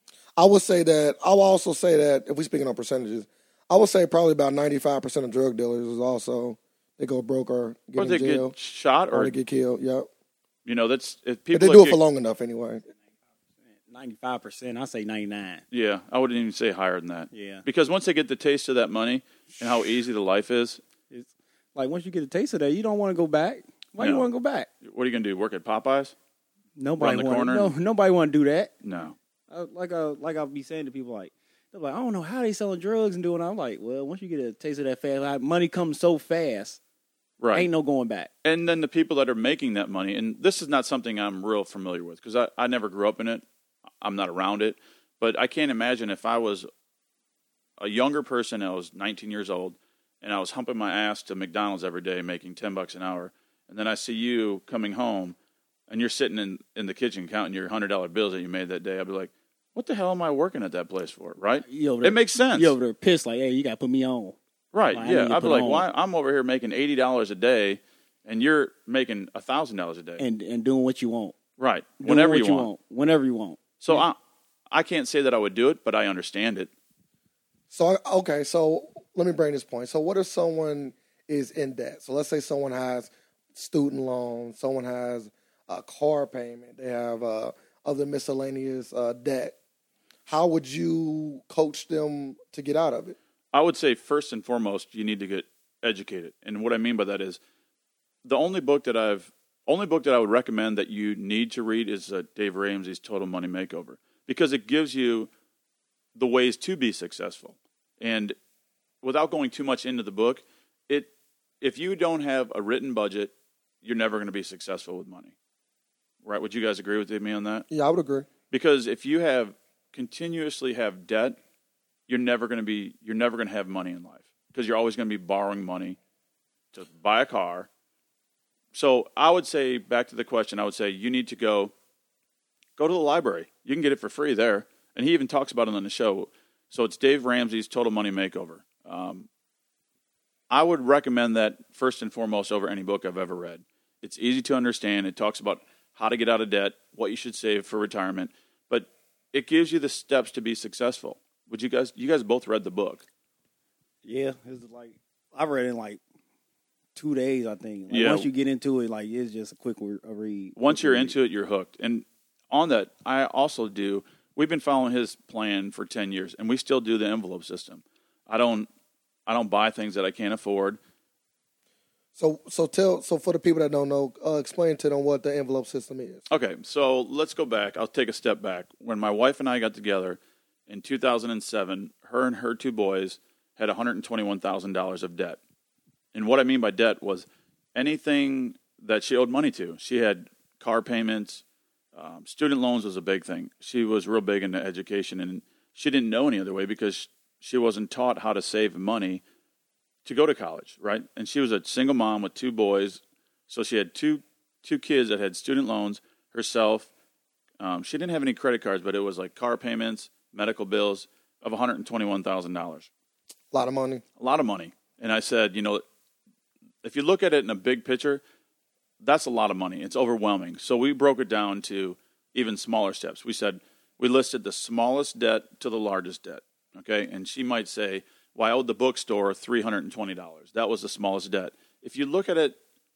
I would say that I will also say that if we're speaking on percentages, I would say probably about ninety five percent of drug dealers is also they go broke or get Or in they jail get shot, or or they get killed. Yep. you know that's if If people they that do it get- for long enough anyway. Ninety five percent. I say ninety nine. Yeah, I wouldn't even say higher than that. Yeah. because once they get the taste of that money and how easy the life is, It's like once you get a taste of that, you don't want to go back. Why you No. want to go back? what are you going to do? Work at Popeyes? Nobody the want. corner. No, nobody want to do that. No. Uh, like uh, like I'll be saying to people like they're like I don't know how they selling drugs and doing. I'm like, well, once you get a taste of that fast, like, money comes so fast, Right. ain't no going back. and then the people that are making that money and this is not something i'm real familiar with because I, I never grew up in it i'm not around it but i can't imagine if i was a younger person i was 19 years old and i was humping my ass to mcdonald's every day making 10 bucks an hour and then i see you coming home and you're sitting in, in the kitchen counting your $100 bills that you made that day i'd be like what the hell am i working at that place for right You over there- it makes sense You over there pissed like, hey, you got to put me on. Right. Like, I need yeah. to I'd be put like, on. why I'm over here making eighty dollars a day, and you're making thousand dollars a day. and and doing what you want right. Doing Whenever what you, want. whenever you want So I, I can't say that I would do it, but I understand it. So I- okay, so let me bring this point. So what if someone is in debt? So let's say someone has student loans, someone has a car payment, they have uh, other miscellaneous uh, debt. How would you coach them to get out of it? I would say first and foremost, you need to get educated, and what I mean by that is the only book that I've only book that I would recommend that you need to read is uh, Dave Ramsey's Total Money Makeover because it gives you the ways to be successful. And without going too much into the book, it if you don't have a written budget, you're never going to be successful with money. Right? Would you guys agree with me on that? Yeah, I would agree. Because if you have continuously have debt, you're never going to be you're never going to have money in life because you're always going to be borrowing money to buy a car. So I would say back to the question, I would say you need to go go to the library. You can get it for free there, and he even talks about it on the show. So it's Dave Ramsey's Total Money Makeover. Um, I would recommend that first and foremost over any book I've ever read. It's easy to understand. It talks about how to get out of debt, what you should save for retirement, but it gives you the steps to be successful. Would you guys? You guys both read the book. yeah it's like i've read it in like two days i think like Yeah. once you get into it like it's just a quick re- a read once Quick you're read. into it, you're hooked. And on that, I also do. We've been following his plan for ten years, and we still do the envelope system. I don't, I don't buy things that I can't afford. So so tell so for the people that don't know, uh, explain to them what the envelope system is. Okay, so let's go back. I'll take a step back. When my wife and I got together in 2007, her and her two boys had $121,000 of debt. And what I mean by debt was anything that she owed money to. She had car payments, um, student loans was a big thing. She was real big into education, and she didn't know any other way because she wasn't taught how to save money to go to college, right? And she was a single mom with two boys, so she had two two kids that had student loans herself. Um, she didn't have any credit cards, but it was like car payments, medical bills of one hundred and twenty one thousand dollars, A lot of money. a lot of money. And I said, you know, if you look at it in a big picture, that's a lot of money. It's overwhelming. So we broke it down to even smaller steps. We said we listed the smallest debt to the largest debt. Okay, and she might say, "Well, I owed the bookstore three hundred and twenty dollars. That was the smallest debt." If you look at it